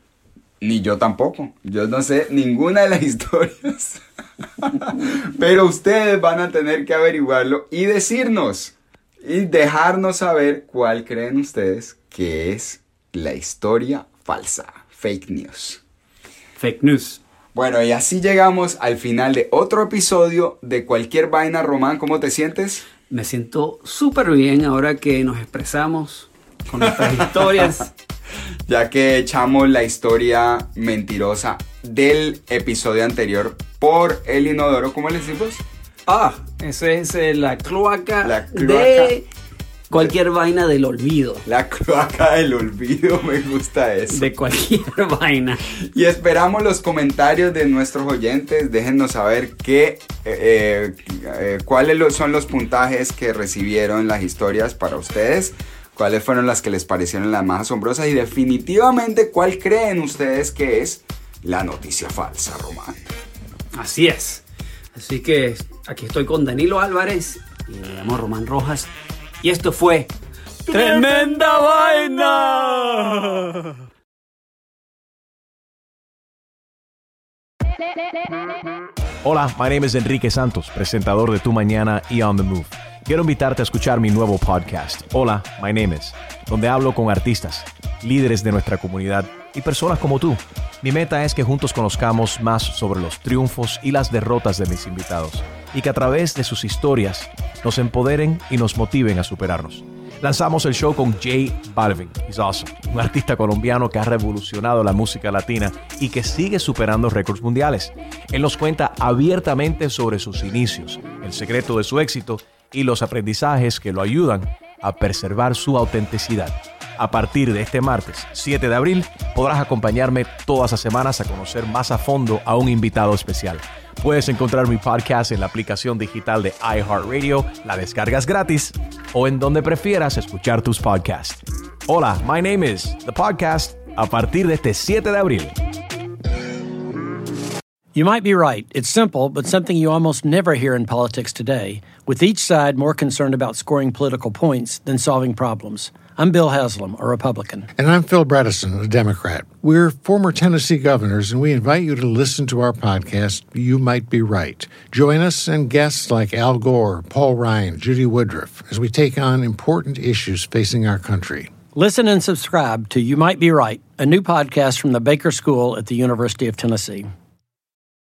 Ni yo tampoco. Yo no sé ninguna de las historias. Pero ustedes van a tener que averiguarlo y decirnos. Y dejarnos saber cuál creen ustedes que es la historia falsa. Fake news. Fake news. Bueno, y así llegamos al final de otro episodio de Cualquier Vaina Román. ¿Cómo te sientes? Me siento súper bien ahora que nos expresamos con nuestras historias. Ya que echamos la historia mentirosa del episodio anterior por el inodoro. ¿Cómo le decimos? Ah, esa es eh, la cloaca, La cloaca. de Cualquier vaina del olvido. La cloaca del olvido, me gusta eso. De cualquier vaina. Y esperamos los comentarios de nuestros oyentes. Déjennos saber qué, eh, eh, cuáles lo- son los puntajes que recibieron las historias para ustedes. Cuáles fueron las que les parecieron las más asombrosas. Y definitivamente, ¿cuál creen ustedes que es la noticia falsa, Román? Así es. Así que aquí estoy con Danilo Álvarez y me llamo Román Rojas. Y esto fue Tremenda Vaina. Hola, my name is Enrique Santos, presentador de Tu Mañana y On the Move. Quiero invitarte a escuchar mi nuevo podcast, Hola, my name is, donde hablo con artistas, líderes de nuestra comunidad y personas como tú. Mi meta es que juntos conozcamos más sobre los triunfos y las derrotas de mis invitados y que a través de sus historias nos empoderen y nos motiven a superarnos. Lanzamos el show con J Balvin, he's awesome, un artista colombiano que ha revolucionado la música latina y que sigue superando récords mundiales. Él nos cuenta abiertamente sobre sus inicios, el secreto de su éxito y los aprendizajes que lo ayudan a preservar su autenticidad. A partir de este martes 7 de abril podrás acompañarme todas las semanas a conocer más a fondo a un invitado especial. Puedes encontrar mi podcast en la aplicación digital de iHeartRadio, la descargas gratis o en donde prefieras escuchar tus podcasts. Hola, my name is The Podcast a partir de este 7 de abril. You might be right. It's simple, but something you almost never hear in politics today, with each side more concerned about scoring political points than solving problems. I'm Bill Haslam, a Republican. And I'm Phil Bredesen, a Democrat. We're former Tennessee governors, and we invite you to listen to our podcast, You Might Be Right. Join us and guests like Al Gore, Paul Ryan, Judy Woodruff, as we take on important issues facing our country. Listen and subscribe to You Might Be Right, a new podcast from the Baker School at the University of Tennessee.